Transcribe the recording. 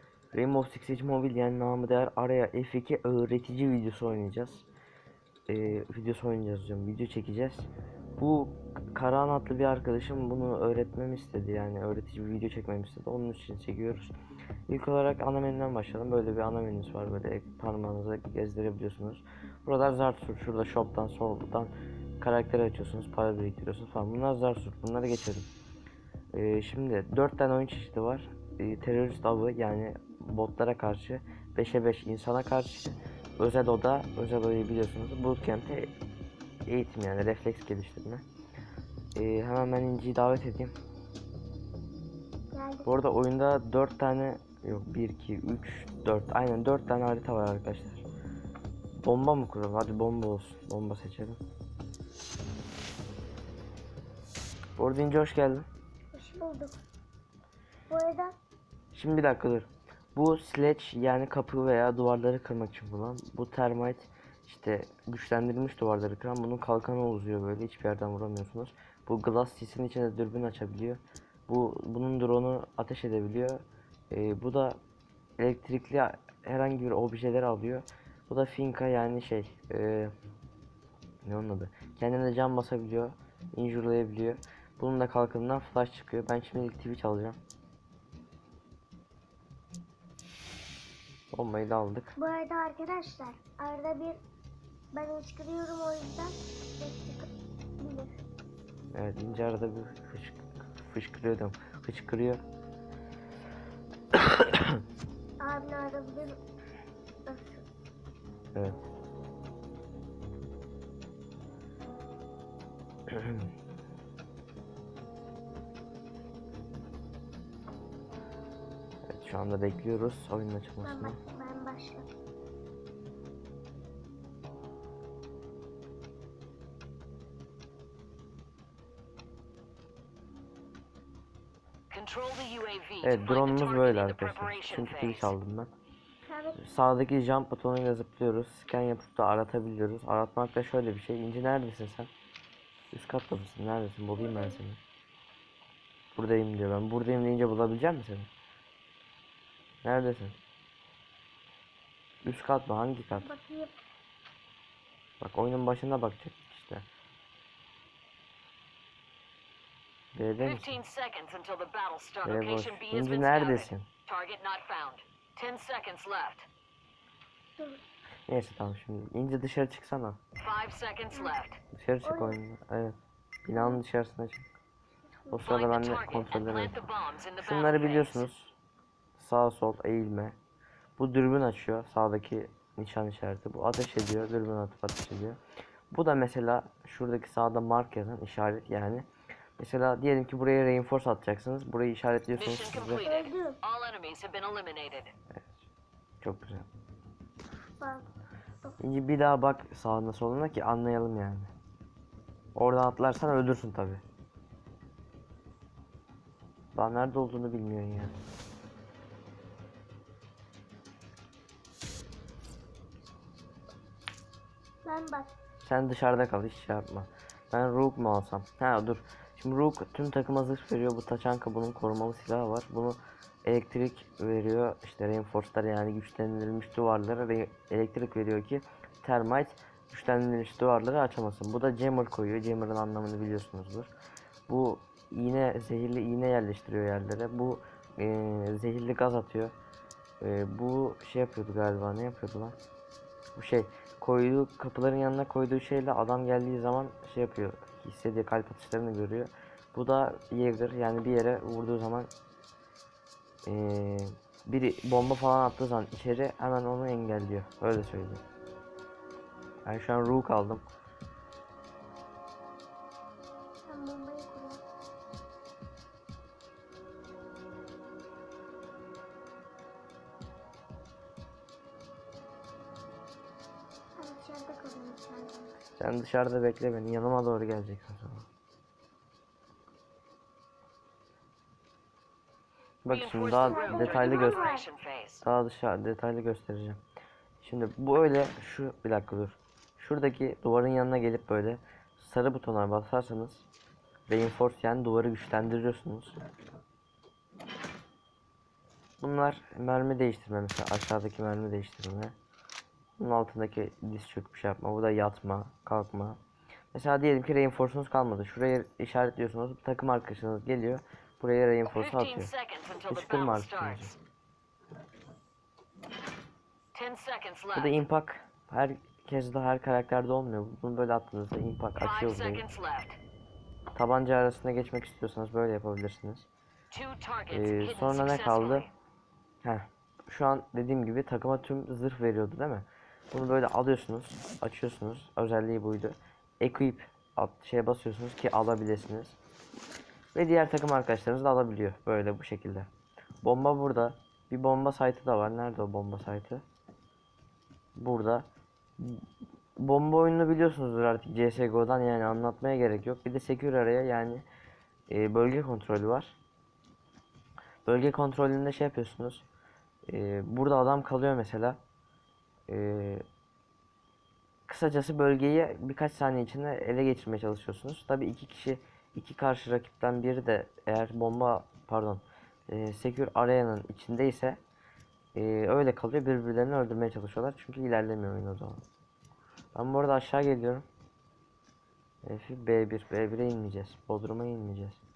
Rainbow Six Siege Mobile yani namı değer araya F2 öğretici videosu oynayacağız. Ee, videosu oynayacağız diyorum video çekeceğiz. Bu Karahan adlı bir arkadaşım bunu öğretmemi istedi yani öğretici bir video çekmemi istedi onun için çekiyoruz. İlk olarak ana menüden başlayalım böyle bir ana menüsü var böyle parmağınıza gezdirebiliyorsunuz. Buralar Zartsur şurada shop'tan soldan karakter açıyorsunuz para biriktiriyorsunuz falan bunlar Zartsur bunları geçelim. Ee, şimdi 4 tane oyun çeşidi var. Ee, terörist avı yani botlara karşı 5'e 5 insana karşı özel oda, özel odayı biliyorsunuz. Bootcamp'te eğitim yani refleks geliştirme. Ee, hemen ben İnci'yi davet edeyim. Bu arada oyunda 4 tane yok 1 2 3 4 aynen 4 tane harita var arkadaşlar. Bomba mı kuralım? Hadi bomba olsun. Bomba seçelim. Bu arada İnci hoş geldin. Bulduk. Bu arada Şimdi bir dakika dur. Bu sledge yani kapı veya duvarları kırmak için kullan. Bu termite işte güçlendirilmiş duvarları kıran. Bunun kalkanı uzuyor böyle hiçbir yerden vuramıyorsunuz. Bu glass sisin içinde dürbün açabiliyor. Bu bunun drone'u ateş edebiliyor. Ee, bu da elektrikli herhangi bir objeleri alıyor. Bu da finka yani şey ee, ne onun adı? Kendine cam basabiliyor. Injure'layabiliyor. Bunun da kalkanından flash çıkıyor. Ben şimdi Twitch alacağım. Bombayı da aldık. bu arada arkadaşlar arada bir ben hıçkırıyorum o yüzden bilir. Evet ince arada bir fışk fışkırıyor diyorum. Fışkırıyor. Abin arada bilir. Evet. Şu anda bekliyoruz oyunun Ben, açılmasını. bak, ben başladım. Control the UAV to Evet drone'umuz böyle arkadaşlar. Şimdi kill aldım ben. Sağdaki jump butonuyla zıplıyoruz. Scan yapıp da aratabiliyoruz. Aratmak da şöyle bir şey. İnci neredesin sen? Üst katta mısın? Neredesin? Bulayım ben seni. Buradayım diyor. Ben buradayım deyince bulabilecek misin seni? Neredesin? Üst kat mı? Hangi kat? bakayım. Bak oyunun başında bakacak işte. B'de misin? 15 seconds until the battle start. B'de boş. Location B İnci been neredesin? scouted. Target not found. 10 seconds left. Dur. Neyse tamam şimdi. İnci dışarı çıksana. 5 seconds left. Dışarı çık Oy. oyundan. Evet. Binanın dışarısına çık. O sırada ben de the battle Şunları biliyorsunuz. Sağ sol eğilme. Bu dürbün açıyor. Sağdaki nişan işareti. Bu ateş ediyor. Dürbün atıp ateş ediyor. Bu da mesela şuradaki sağda mark yazan işaret yani. Mesela diyelim ki buraya reinforce atacaksınız. Burayı işaretliyorsunuz size. eliminated. Çok güzel. Bak. Bir daha bak sağına soluna ki anlayalım yani. Oradan atlarsan ölürsün tabi. Daha nerede olduğunu bilmiyorsun ya. Ben bak. Sen dışarıda kal hiç şey yapma. Ben Rook mu alsam? Ha dur. Şimdi Rook tüm takıma zırh veriyor. Bu Taçanka bunun korumalı silahı var. Bunu elektrik veriyor. İşte reinforce'lar yani güçlendirilmiş duvarlara elektrik veriyor ki termite güçlendirilmiş duvarları açamasın. Bu da jammer koyuyor. Jammer'ın anlamını biliyorsunuzdur. Bu iğne zehirli iğne yerleştiriyor yerlere. Bu eee, zehirli gaz atıyor. Eee, bu şey yapıyordu galiba. Ne yapıyordu lan? Bu şey koyduğu kapıların yanına koyduğu şeyle adam geldiği zaman şey yapıyor. Hissediyor kalp atışlarını görüyor. Bu da Jäger yani bir yere vurduğu zaman eee biri bomba falan attığı zaman içeri hemen onu engelliyor. Öyle söyleyeyim. Ben şu an Rook aldım. Dışarıda kalayım içeride. Sen dışarıda bekle beni. Yanıma doğru geleceksin sonra. Bak şimdi daha detaylı göster. Daha dışarı detaylı göstereceğim. Şimdi bu öyle şu bir dakika dur. Şuradaki duvarın yanına gelip böyle sarı butona basarsanız reinforce yani duvarı güçlendiriyorsunuz. Bunlar mermi değiştirme mesela aşağıdaki mermi değiştirme. Bunun altındaki diz çöküp şey yapma. Bu da yatma, kalkma. Mesela diyelim ki reinforce'unuz kalmadı. Şuraya işaretliyorsunuz. Takım arkadaşınız geliyor. Buraya reinforce 15 atıyor. Hiç kırma battle artık starts. 10 seconds Bu da impact. Herkes de her karakterde olmuyor. Bunu böyle attığınızda impact 5 açıyor burayı. Tabanca arasında geçmek istiyorsanız böyle yapabilirsiniz. Ee, sonra ne kaldı? Heh. Şu an dediğim gibi takıma tüm zırh veriyordu değil mi? Bunu böyle alıyorsunuz, açıyorsunuz. Özelliği buydu. Equip alt şeye basıyorsunuz ki alabilirsiniz. Ve diğer takım arkadaşlarınız da alabiliyor. Böyle bu şekilde. Bomba burada. Bir bomba site'ı da var. Nerede o bomba site'ı? Burada. Bomba oyununu biliyorsunuzdur artık CSGO'dan yani anlatmaya gerek yok. Bir de secure araya yani e, bölge kontrolü var. Bölge kontrolünde şey yapıyorsunuz. Ee, burada adam kalıyor mesela. Ee, kısacası bölgeyi birkaç saniye içinde ele geçirmeye çalışıyorsunuz. Tabi iki kişi, iki karşı rakipten biri de eğer bomba, pardon, e, secure area'nın içindeyse e, öyle kalıyor. Birbirlerini öldürmeye çalışıyorlar. Çünkü ilerlemiyor oyun o zaman. Ben bu arada aşağı geliyorum. F B1, B1'e inmeyeceğiz. Bodrum'a inmeyeceğiz.